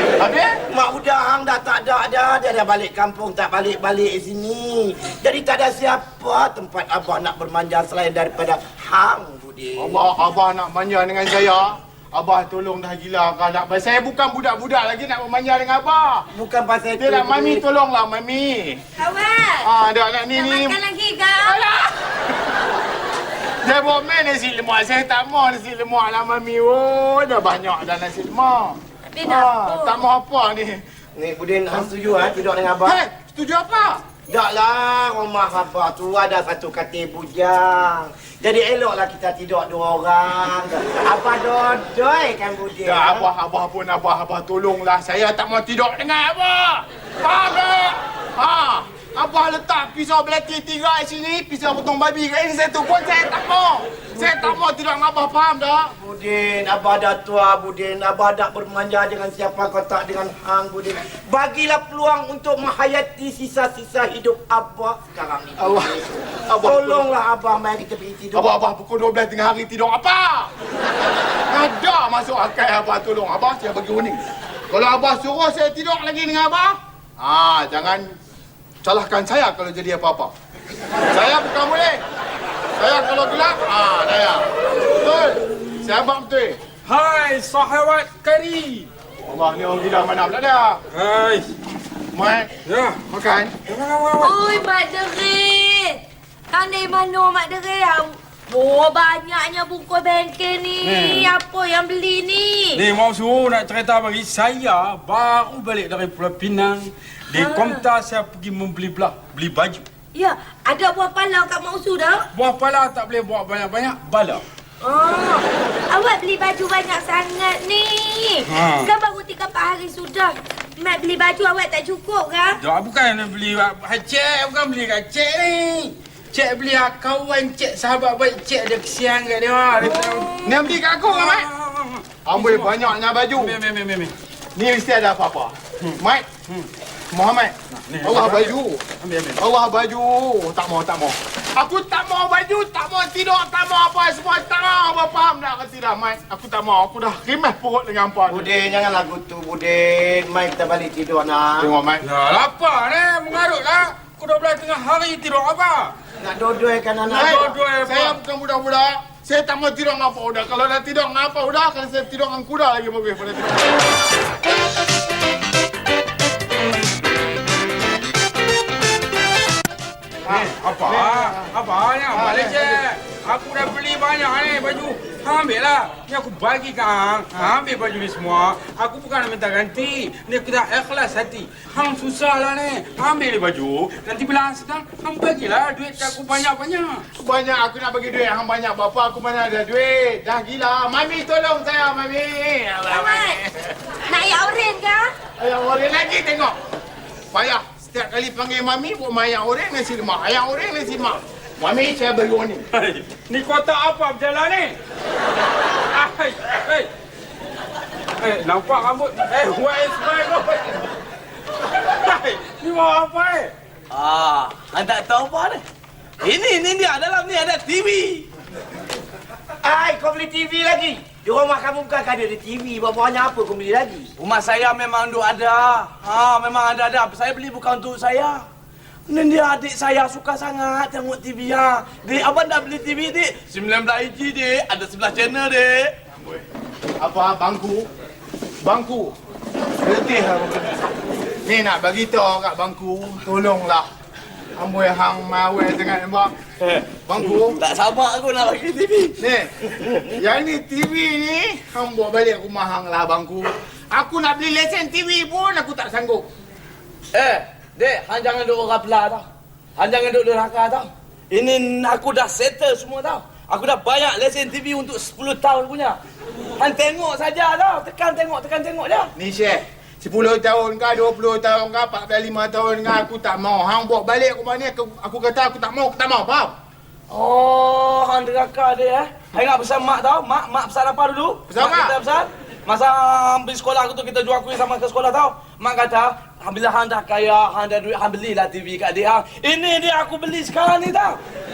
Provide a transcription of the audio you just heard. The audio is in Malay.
Habis? Mak udah hang dah tak ada dah. Dia dah balik kampung tak balik-balik sini. Jadi tak ada siapa tempat abah nak bermanja selain daripada hang Budin. Allah, abah nak manja dengan saya. Abah tolong dah gila kau nak Saya bukan budak-budak lagi nak bermanja dengan Abah Bukan pasal Dia nak Mami tolonglah Mami Kawan. Ah, dah nak ni Nak ni makan lagi kau? Dia bawa main nasi lemak Saya tak mau nasi lemak lah Mami Oh dah banyak dah nasi lemak nak Ah, apa? Tak mau apa ni Ni Budin hang setuju ha tidur dengan abah. Hei setuju apa? Tak lah, rumah abah tu ada satu katil bujang. Jadi eloklah kita tidur dua orang. Abah dodoi kan Budin. Ya Abah Abah pun Abah Abah tolonglah Saya tak mau tidur dengan Abah Faham tak? Ha Abah letak pisau belati tiga di sini Pisau potong babi kat sini satu pun saya tak mau Saya tak mau dengan Abah Faham tak? Budin, Abah dah tua Budin. Abah dah bermanja dengan siapa kau tak dengan hang Budin. Bagilah peluang untuk menghayati sisa-sisa hidup Abah sekarang ni. Allah Abah Tolonglah Abah mari kita pergi tidur. Abah, Abah pukul 12 tengah hari tidur apa? Ada masuk akal Abah tolong. Abah saya bagi warning. Kalau Abah suruh saya tidur lagi dengan Abah, ah jangan salahkan saya kalau jadi apa-apa. Saya bukan boleh. Saya kalau gelap, ah saya. Betul. Saya abang betul. Hai sahabat kari. Allah ni orang gila mana pula dia? Hai. Mat, Ya. makan. Oi, Mak Derit. Kang dari mana Mak Derit? Oh, banyaknya buku bengkel ni. Ni. Apa yang beli ni? Ni mau suruh nak cerita bagi saya baru balik dari Pulau Pinang. Di Ah. Komta saya pergi membeli belah, beli baju. Ya, ada buah pala kat Mak Usu dah. Buah pala tak boleh buat banyak-banyak, bala. Oh, awak beli baju banyak sangat ni. Ha. Kan baru tiga empat hari sudah. Mak beli baju awak tak cukup kan? Tak bukan nak beli ha, cek, bukan beli kat cek ni. Cek beli ha, kawan cek sahabat baik cek ada kesian kat dia. Dia Oh. Ni yang beli kat aku kan, Mat? Amboi banyaknya baju. Meh, meh, meh, meh, meh. Ni mesti ada apa-apa. Mat, Muhammad, ni, Allah ambil, baju. Ambil, ambil. Allah baju. Tak mau, tak mau. Aku tak mau baju, tak mau tidur, tak mau apa semua. Tak mau. Apa faham tak ke tidak, Mat? Aku tak mau. Aku dah rimas perut dengan apa. Budin, jangan lagu tu Budin. Mari kita balik tidur nak. Tengok, Mat. Ya, lapar ni. Mengarut lah. Aku dah belah tengah hari tidur apa? Nak dodoi-kan anak. Mat, dua-dua apa? saya bukan budak-budak. Saya tak mau tidur dengan apa udah. Kalau dah tidur dengan apa udah, kan saya tidur dengan kuda lagi bagus pada tidur. Dah beli banyak ni baju. Ha, ambil lah. Ni aku bagi kang. Ha, ambil baju ni semua. Aku bukan nak minta ganti. Ni aku dah ikhlas hati. Hang susah lah ni. Ha, ambil ni baju. Nanti bila hang sedang, hang bagilah duit aku banyak-banyak. Banyak aku nak bagi duit. Hang banyak. Bapa aku mana ada duit. Dah gila. Mami tolong saya, Mami. Awak nak air oren kan? Ayam oreng lagi tengok. Payah. Setiap kali panggil Mami, buat ayam oreng nasi lemak. Ayam oreng nasi lemak. Mami, saya warning. Hai, ni kotak apa berjalan ni? Hai, hey. Eh, nampak rambut? Eh, where is my boy? Hai, ni mau apa eh? Ah, anda tak tahu apa ni? Ini, ini dia dalam ni ada TV. Ai, kau beli TV lagi? Di rumah kamu bukan ada ada TV. Bawa-bawanya apa kau beli lagi? Rumah saya memang duk ada. Ha, memang ada ada. Saya beli bukan untuk saya. Ini dia adik saya suka sangat tengok TV ya. Dik, abang dah beli TV, Dik. 19 inci, Dik. Ada 11 channel, Dik. Apa bangku? Bangku. Letih lah. Ni nak bagi tahu kat bangku, tolonglah. Amboi hang mawai sangat nampak. Bangku. Tak sabar aku nak bagi TV. Ni. Yang ni TV ni hang bawa balik rumah hang lah bangku. Aku nak beli lesen TV pun aku tak sanggup. Eh, Dek, hang jangan duk orang pelah tau. Hang jangan duk durhaka tau. Ini aku dah settle semua tau. Aku dah banyak lesen TV untuk 10 tahun punya. Hang tengok saja tau. Tekan tengok, tekan tengok je. Ni Syekh, 10 tahun ke, 20 tahun ke, 45 tahun ke, aku tak mau. Hang bawa balik rumah ni, aku, aku kata aku tak mau, aku tak mau, faham? Oh, hang deraka dia eh. Hang ingat pesan mak tau? Mak, mak pesan apa dulu? Pesan mak? kita pesan. Masa pergi sekolah aku tu kita jual kuih sama ke sekolah tau. Mak kata, bila hang dah kaya, hang dah duit, hang belilah TV kat dia. Ini dia aku beli sekarang ni tau.